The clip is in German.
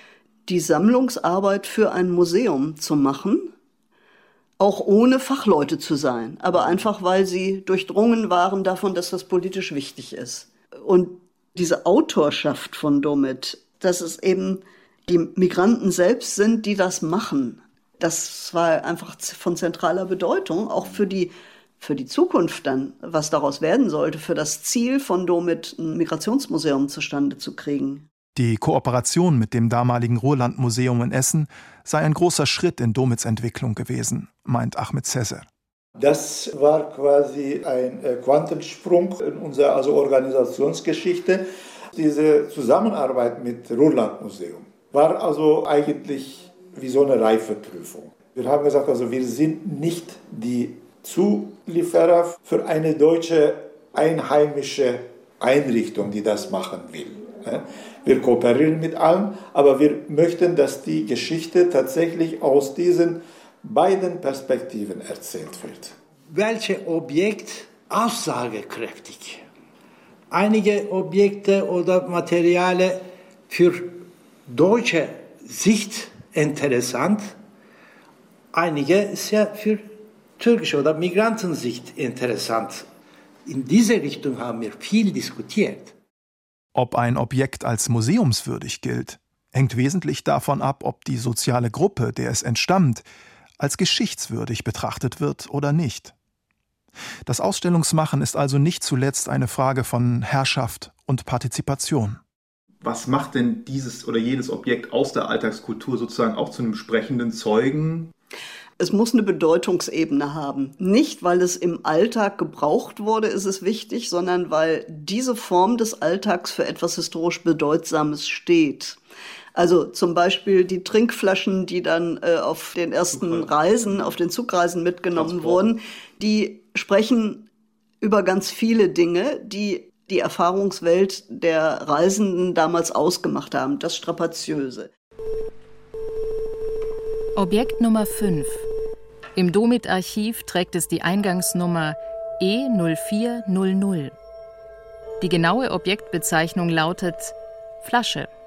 die Sammlungsarbeit für ein Museum zu machen, auch ohne Fachleute zu sein, aber einfach weil sie durchdrungen waren davon, dass das politisch wichtig ist. Und diese Autorschaft von Domit, dass es eben die Migranten selbst sind, die das machen, Das war einfach von zentraler Bedeutung, auch für die, für die Zukunft dann, was daraus werden sollte, für das Ziel von Domit ein Migrationsmuseum zustande zu kriegen. Die Kooperation mit dem damaligen Ruhrlandmuseum in Essen sei ein großer Schritt in Domits Entwicklung gewesen, meint Ahmed Cesar. Das war quasi ein äh, Quantensprung in unserer also Organisationsgeschichte. Diese Zusammenarbeit mit Ruhrlandmuseum war also eigentlich wie so eine Reifeprüfung. Wir haben gesagt, also wir sind nicht die Zulieferer für eine deutsche einheimische Einrichtung, die das machen will. Wir kooperieren mit allen, aber wir möchten, dass die Geschichte tatsächlich aus diesen beiden Perspektiven erzählt wird. Welche Objekt aussagekräftig? Einige Objekte oder Materialien für deutsche Sicht interessant, einige ist ja für türkische oder Migrantensicht interessant. In diese Richtung haben wir viel diskutiert. Ob ein Objekt als museumswürdig gilt, hängt wesentlich davon ab, ob die soziale Gruppe, der es entstammt, als geschichtswürdig betrachtet wird oder nicht. Das Ausstellungsmachen ist also nicht zuletzt eine Frage von Herrschaft und Partizipation. Was macht denn dieses oder jenes Objekt aus der Alltagskultur sozusagen auch zu einem sprechenden Zeugen? Es muss eine Bedeutungsebene haben. Nicht, weil es im Alltag gebraucht wurde, ist es wichtig, sondern weil diese Form des Alltags für etwas historisch Bedeutsames steht. Also zum Beispiel die Trinkflaschen, die dann äh, auf den ersten Reisen, auf den Zugreisen mitgenommen wurden, die sprechen über ganz viele Dinge, die die Erfahrungswelt der Reisenden damals ausgemacht haben, das Strapaziöse. Objekt Nummer 5. Im Domit-Archiv trägt es die Eingangsnummer E0400. Die genaue Objektbezeichnung lautet Flasche.